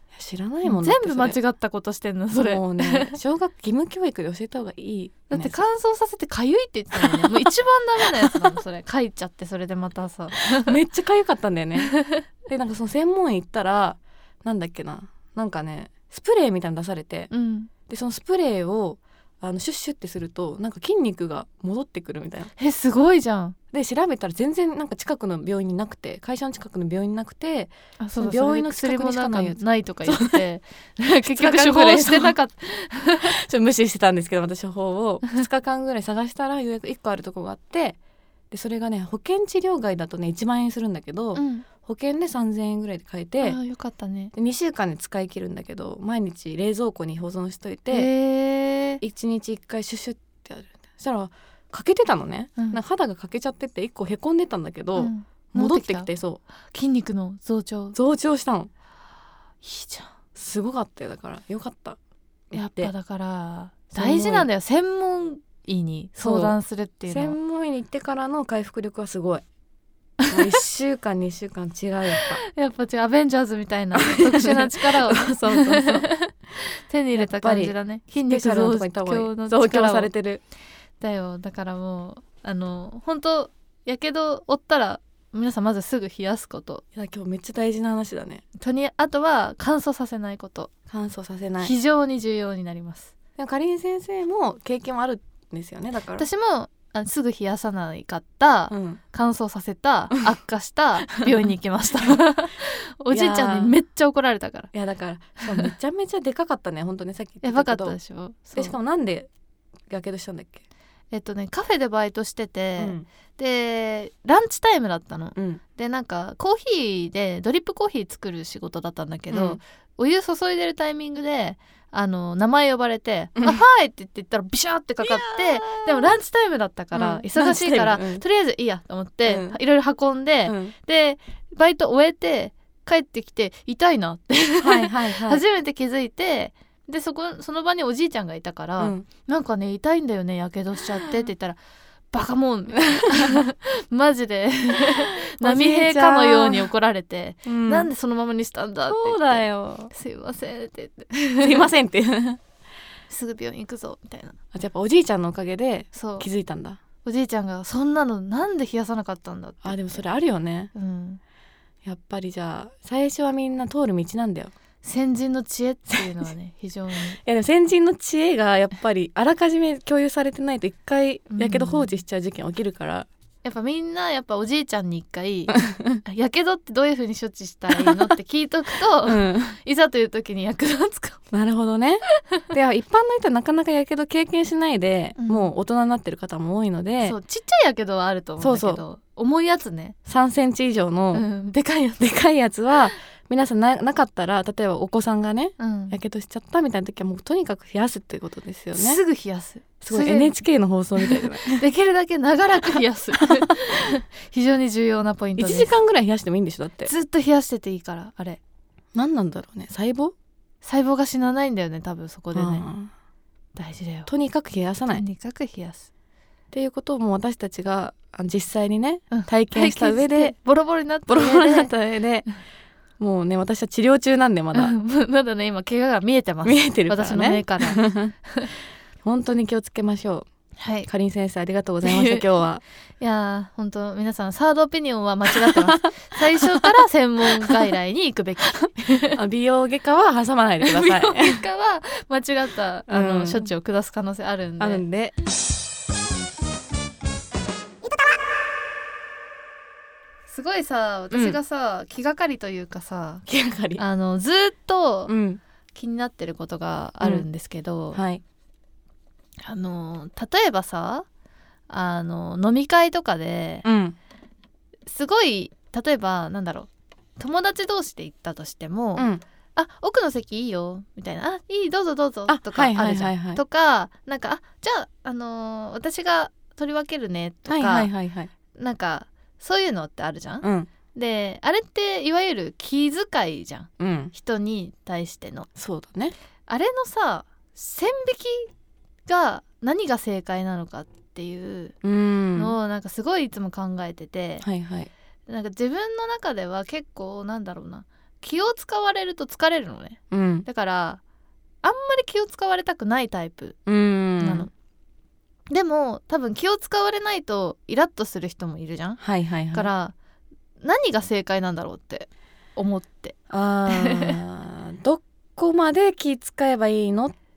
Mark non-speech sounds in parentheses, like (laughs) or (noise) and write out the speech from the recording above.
知らないもんだっ全て部そ間れ違ったことしてんのそれもうね小学義務教育で教えた方がいい、ね、だって乾燥させてかゆいって言ってたのね (laughs) もう一番ダメなやつなのそれかいちゃってそれでまたさめっちゃ痒かったんだよね (laughs) でなんかその専門医行ったらなんだっけななんかねスプレーみたいなの出されてうんでそのスプレーをあのシュッシュってするとなんか筋肉が戻ってくるみたいなえすごいじゃんで調べたら全然なんか近くの病院になくて会社の近くの病院になくてあそうだその病院それで薬の近くにもしなかんなかいやつないとか言って (laughs) 結局二日処間ぐら方いしてな (laughs) かったちょっと無視してたんですけどまた処方を2日間ぐらい探したらようやく1個あるとこがあってでそれがね保険治療外だとね1万円するんだけど、うん保険で3,000円ぐらいで買えあてーよかったねで2週間で使い切るんだけど毎日冷蔵庫に保存しといて、へえ一1日1回シュッシュってやるんだよそしたら欠けてたのね、うんなんか肌が欠けちゃってて1個へこんでたんだけど、うん戻ってき戻っててそう筋肉の増長いい増長したのじゃすごかったよだからよかったんやっでぱだから大事なんだよ専門医に相談するっていうのは専門医に行ってからの回復力はすごい1週間2週間違うやっやっぱ違うアベンジャーズみたい (laughs) な特殊な力 (laughs) をぱそうそう (laughs) そう手に入れた感じだね筋スペ肉シャルの増とこ行った方がい強いの増強さ力れをてるだよだからもうあの本当やけど負ったら皆さんまずすぐ冷やすこといや今日めっちゃ大事な話だねとにあとは乾燥させないこと、乾燥させない非常に重要になりますでもかりん先生も経験もあるんですよねだから私もあすぐ冷やさないかった、うん乾燥させた悪化 (laughs) した病院に行きましたおじいちゃんにめっちゃ怒られたからいや (laughs) だからしかもめちゃめちゃでかかったね本当ねさっき言やってばたかっけどたでしょそうえしかもなんでやけどしたんだっけ、えっとねカフェでバイトしてて、うんでランチタイムだったのうんでなんかコーヒーでドリップコーヒー作る仕事だったんだけど、うんお湯注いでるタイミングであの名前呼ばれて「うんあはい!」って言って言ったらビシャーってかかってでもランチタイムだったから、うん忙しいかラら、ンチタイムうんとりあえずいいやと思って、うんいろいろ運んで、うんでバイト終えて帰ってきて痛いなって、はいはいはい (laughs) 初めて気づいてでそこその場におじいちゃんがいたから、うんなんかね痛いんだよねやけどしちゃってって言ったら「バカもん」 (laughs) マジ (laughs) で波平かのように怒られて「うんなんでそのままにしたんだ」って言ってそうだよすいません」って言ってすいませんってあ「すぐ病院行くぞ」みたいなじゃあやっぱおじいちゃんのおかげでそう気づいたんだおじいちゃんが「そんなのなんで冷やさなかったんだ」ってあでもそれあるよねうん、やっぱりじゃあ最初はみんな通る道なんだよい先人の知恵っていうのはね (laughs) 非常にやでも先人の知恵がやっぱりあらかじめ共有されてないと一回うんやけど放置しちゃう事件起きるから、やっぱみんなやっぱおじいちゃんに一 (laughs) 回「やけどってどういうふうに処置したらいいの?」って聞いとくと、うん (laughs) いざという時に役立つかも。なるほどねで一般の人はなかなかやけど経験しないで、うんもう大人になってる方も多いのでそうちっちゃいやけどはあると思うんだけどそう重いやつね、 3センチ以上の、うん、でかいやつ、でかいや (laughs) つは皆さんななかったら例えばお子さんがねうんやけどしちゃったみたいな時はもうとにかく冷やすっていうことですよねすぐ冷やすすごいそれ NHK の放送みた (laughs) いじゃないできるだけ長らく冷やす (laughs) 非常に重要なポイント1です時間ぐらい冷やしてもいいんでしょだってずっと冷やしてていいからあれ何なんだろうね細胞細胞が死なないんだよね多分そこでねうん大事だよとにかく冷やとさないっにかく冷やすていうことをもう私たちがあの実際にねうん体験した体上験しでてボロボロになったボ上ロでボロになった上でもうね私は治療中なんでまだうんまだまだね今怪我が見えてます見えてるか私らの目ね (laughs) から本当に気をつけましょはいいうかりん先生ありがとうございま (laughs) した今日はやー本当皆さんサードオピニオンは間違ってます最初から専門外来に行くべきあ美容外科は挟まないでください結果は間違ったあの、うん処置を下す可能性あるんで (laughs) あるんですごいさ私がさ、気がかりというかさ気がかりあのずーっとうん気になってることがあるんですけど、はいあの例えばさあの飲み会とかでうんすごい例えばなんだろう友達同士で行ったとしても「うんあ奥の席いいよ」みたいな「あいいどうぞどうぞあ」とかあはいはいるじゃはいはん。いとかなんか「あじゃあ、あのー私が取り分けるね」とか、はいはいはいはいなんかそういうのってあるじゃん。うんであれっていわゆる気遣いじゃんうん人に対してのそうだねあれのさ線引きが何が正解なのかっていううんのをなんかすごいいつも考えてて、はいはいなんか自分の中では結構なんだろうな気を使われると疲れるのねうんだからあんまり気を使われたくないタイプうんなの、でも多分気を使われないとイラッとする人もいるじゃんはいはいはいだから何が正解なんだろうって思ってあ (laughs) ーどこまで気使えばいいの